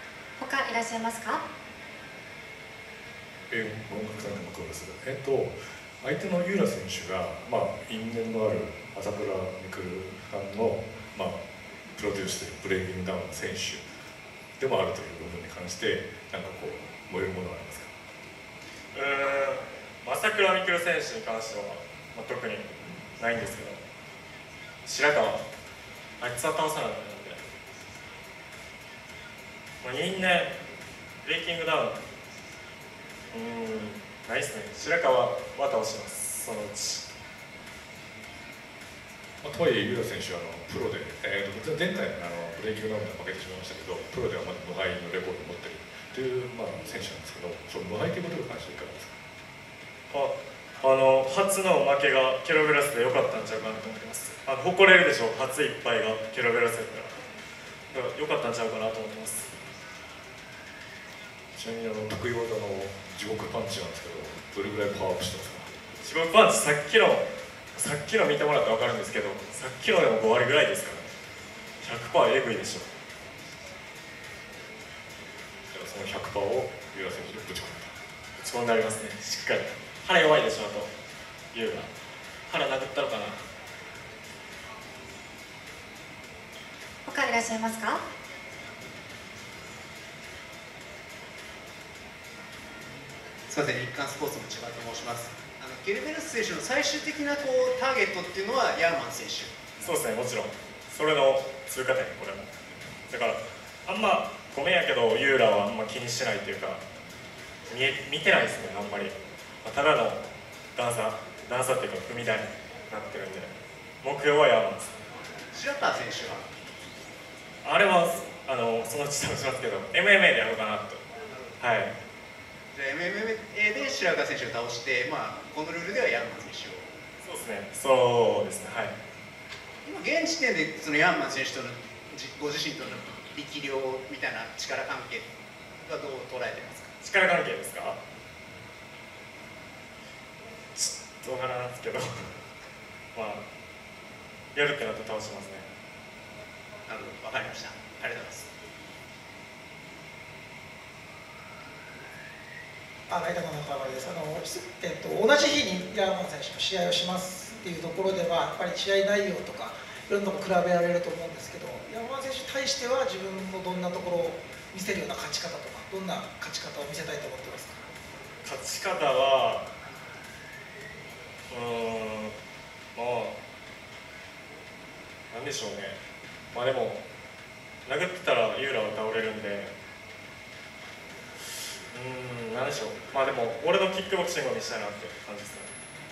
他いらっしゃいますか？えー、音楽団の向こうです。えっと、相手のユーラ選手が、まあ、因縁のある朝倉未来さんの、まあ、プロデュースしているブレイキングダウン選手でもあるという部分に関して、なんかこう、燃えるものはありますか？うん朝倉未来選手に関しては、まあ、特にないんですけど白川あいつは倒さないと思うんで、まあ、因縁ブレイキングダウン。うん。ないですね白川は倒しますそのうち。まあ、とはいえ、ユーラ選手はあのプロで、えーと、前回あのブレイキングダウンで負けてしまいましたけど、プロではまだ無敗のレコードを持っているという、まあ、選手なんですけど、その無敗ということに関してはいかがです。かああの初の負けがケロベラスで良かったんちゃうかなと思ってます。あの誇れるでしょ初一敗がケロベラスやから良かったんちゃうかなと思ってます。ちなみにあの得意技の地獄パンチなんですけど、どれぐらいパワーアップしてますか？地獄パンチさっきのさっきの見てもらったら分かるんですけどさっきのでも5割ぐらいですから100%エグいでしょじゃあその100%をユーラ選手にぶち込んだ。打ち込んでありますね。しっかり。腹弱いでしょあと。言うが。腹殴ったのかな他いらっしゃいますか？すみません日刊スポーツの千葉と申します。あのゲルベルス選手の最終的なこうターゲットっていうのはヤーマン選手。そうですねもちろん。それの通過点これも。だからあんまごめんやけどユーラはあんま気にしてないっていうか見え見てないですねあんまり、まあただの段差段差っていうか踏み台になってるんで。目標はヤーマンです。白川選手は？あれはあのそのうち倒しますけど MMA でやろうかなと。はいじゃあ MMA で白川選手を倒して、まあ、このルールではヤーマン選手を。そうですね。そうですね。はい。今現時点でそのヤーマン選手とのじご自身との力量みたいな力関係はどう捉えてますか？力関係ですか？ちょっとわからんですけど。まあやるってなったら倒しますね。なるほど。わかりました。ありがとうございますあライターの中村ですあの、えっと、同じ日にヤーマン選手と試合をしますっていうところではやっぱり試合内容とかいろんなとこ比べられると思うんですけどヤーマン選手に対しては自分のどんなところを見せるような勝ち方とかどんな勝ち方を見せたいと思ってますか？勝ち方はうんまあなんでしょうね。まあでも殴ってたらユーラは倒れるんでうーんなんでしょう？まあでも俺のキックボクシングを見せたいなって感じですね。